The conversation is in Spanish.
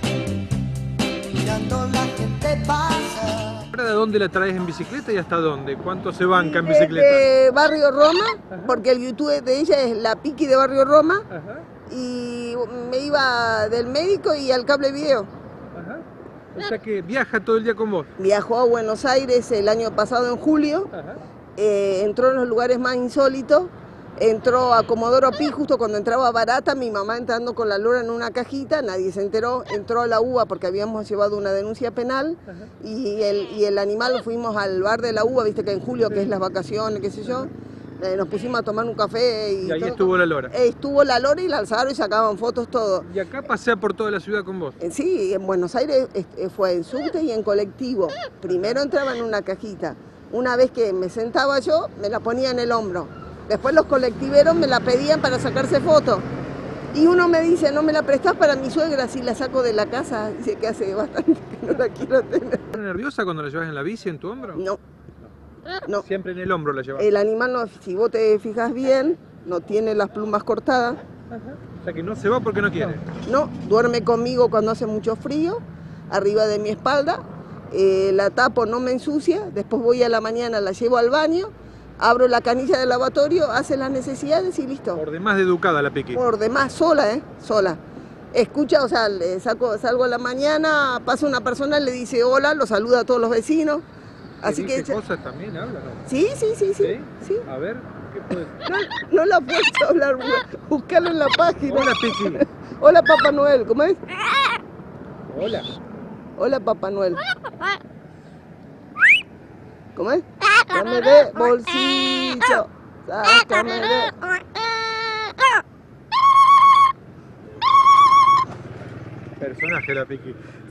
mirando la gente pasa. ¿Ahora de dónde la traes en bicicleta y hasta dónde? ¿Cuánto se banca en bicicleta? De Barrio Roma, porque el YouTube de ella es la Piqui de Barrio Roma, Ajá, y me iba del médico y al cable video. ajá. O sea que viaja todo el día con vos. Viajó a Buenos Aires el año pasado en julio, Ajá. eh, entró en los lugares más insólitos, entró a Comodoro Pi justo cuando entraba barata, mi mamá entrando con la lora en una cajita, nadie se enteró, entró a la UBA porque habíamos llevado una denuncia penal y el, y el animal lo fuimos al bar de la UBA, viste que en julio, que es las vacaciones, qué sé yo, eh, nos pusimos a tomar un café y, Y ahí todo. estuvo la lora. Eh, estuvo la lora y la alzaron y sacaban fotos todo. Y acá pasea por toda la ciudad con vos. En Sí, en Buenos Aires este, fue en subte y en colectivo. Primero entraba en una cajita. Una vez que me sentaba yo, me la ponía en el hombro. Después los colectiveros me la pedían para sacarse fotos. Y uno me dice, no me la prestás para mi suegra si la saco de la casa. Dice que hace bastante que no la quiero tener. ¿Estás nerviosa cuando la llevas en la bici en tu hombro? No, no. Siempre en el hombro la llevas. El animal, no, si vos te fijas bien, no tiene las plumas cortadas. O sea que no se va porque no quiere. No, duerme conmigo cuando hace mucho frío, arriba de mi espalda. eh, la tapo, no me ensucia. Después voy a la mañana, la llevo al baño, abro la canilla del lavatorio, hace las necesidades y listo. Por demás de educada la piqui. Por demás, sola, ¿eh? Sola. Escucha, o sea, le saco, salgo a la mañana, pasa una persona, le dice hola, lo saluda a todos los vecinos. Así ¿Te que. dice cosas también habla, ¿no? Sí, sí, sí, sí. sí. A ver, ¿qué puede No, no la puedo hablar, buscarlo en la página. Hola, Piqui. Hola, Papá Noel, ¿cómo es? Hola. Hola, Papá Noel. ¿Cómo es? Sácame de bolsillo. Sácame de... Personaje la piqui.